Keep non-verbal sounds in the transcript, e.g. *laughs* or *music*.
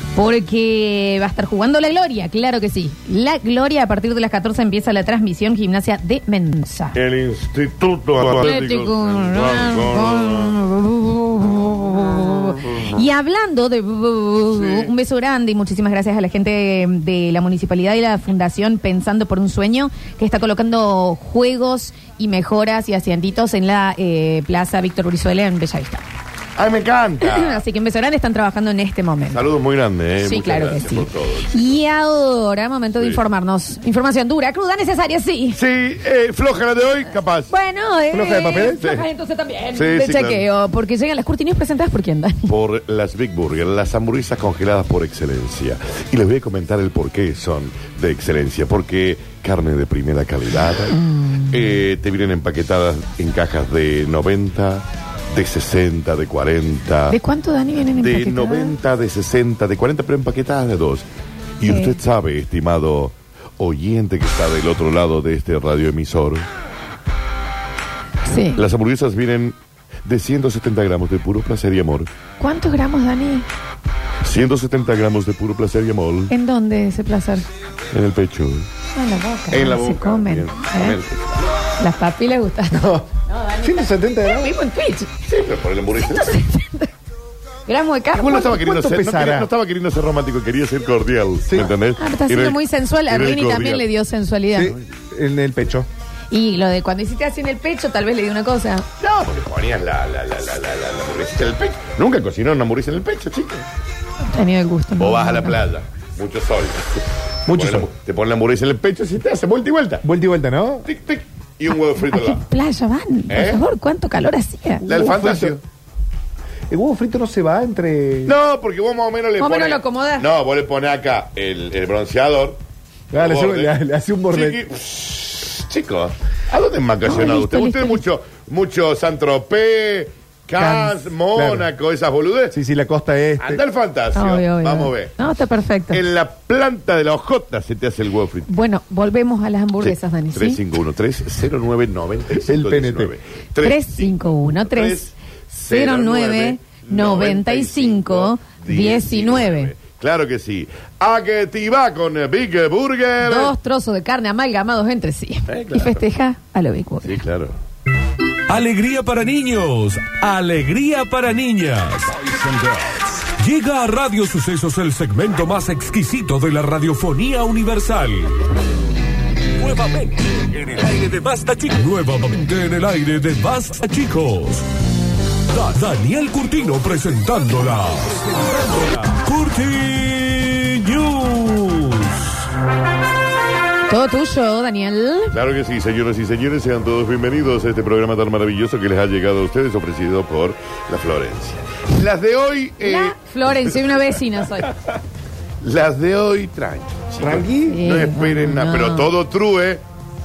Porque va a estar jugando la Gloria, claro que sí. La Gloria a partir de las 14 empieza la transmisión gimnasia de Mensa. El Instituto Atlético. Y hablando de un beso grande y muchísimas gracias a la gente de la municipalidad y la fundación Pensando por un Sueño, que está colocando juegos y mejoras y asientitos en la eh, Plaza Víctor Brizuela en Bellavista. Ay, me encanta. *coughs* *laughs* Así que en beso grande están trabajando en este momento. Saludos muy grandes, eh. Sí, Muchas claro que gracias sí. por todo. Y ahora, momento de Sí. informarnos. Información dura, cruda, necesaria, sí. Sí, eh, floja la de hoy, capaz. Bueno, eh, ¿Floja de papel? floja Sí. entonces también. Sí, de sí, claro. chequeo, porque llegan las cortinas presentadas por quién, Dani. Por las Big Burger, las hamburguesas congeladas por excelencia. Y les voy a comentar el por qué son de excelencia. Porque carne de primera calidad, Mm. eh, te vienen empaquetadas en cajas de 90, de 60, de 40. ¿De cuánto, Dani, vienen Ah. de empaquetadas? 90, de 60, de 40, pero empaquetadas de dos. Y Sí. usted sabe, estimado oyente que está del otro lado de este radioemisor, Sí. las hamburguesas vienen de 170 gramos de puro placer y amor. ¿Cuántos gramos, Dani? 170 gramos de puro placer y amor ¿En dónde ese placer? en el pecho. Ah, En la boca. En la Se boca. comen. bien. ¿eh? Las papilas gustan. No, Dani. 170 Lo gramos. mismo en Twitch. *laughs* Sí, pero por el hamburguesa. Gramos de carne. Vos no estaba, ¿Cuánto- queriendo cuánto ser, no, pesará? quería- no estaba queriendo ser romántico, quería ser cordial. ¿Me entendés? Ah, pero está Era siendo el- muy sensual. A era el Rini también cordial. le dio sensualidad. Sí, en el pecho. Y lo de cuando hiciste así en el pecho, tal vez le dio una cosa. No, porque ponías la, la, la, la, la, la, la hamburguesita en el pecho. Nunca cocinaron una hamburguesa en el pecho, chicos. Tenía el gusto. Vos ¿no? vas a la No. playa, mucho sol. Mucho Te ponen la- sol. Te ponen la hamburguesa en el pecho y te hace vuelta y vuelta. Vuelta y vuelta, ¿no? Tic, tic. Y un huevo frito ¿A al qué lado. playa van? Por ¿Eh? favor, ¿cuánto calor hacía? La del Huevo fantasio. frito. El huevo frito no se va entre. No, porque vos más o menos le Más o pones. menos lo acomodás. No, vos le pones acá el, el bronceador. Ah, le, hace- Borde. le- le hace un borde. Chiqui- Chicos, ¿a dónde han vacacionado No, listo, ustedes? Ustedes listo, mucho, mucho Saint-Tropez, Cannes, Cannes, Mónaco, esas boludeces. Sí, Ah. sí, la costa este. Anda al fantasio. Obvio, obvio. Vamos a ver. No, está perfecto. En la planta de la ojota se te hace el huevo frito. Bueno, volvemos a las hamburguesas, Dani. ¿sí? 351 309 El PNT. 351 309 95 19. Claro que sí. A que te va con Big Burger. Dos trozos de carne amalgamados entre sí. Eh, claro. Y festeja a lo Big Burger. Sí, claro. Alegría para niños, alegría para niñas. Llega a Radio Sucesos el segmento más exquisito de la radiofonía universal. Nuevamente en el aire de Basta Chicos. Nuevamente en el aire de Basta Chicos. Da- Daniel Curtino presentándola. Curti News. Todo tuyo, Daniel. Claro que sí, señoras y señores, sean todos bienvenidos a este programa tan maravilloso que les ha llegado a ustedes, ofrecido por La Florencia. Las de hoy, eh, La Florencia, una vecina soy. las de hoy, tranqui. chicos. Tranqui. No Sí, esperen no, nada, no. pero todo true, ¿eh?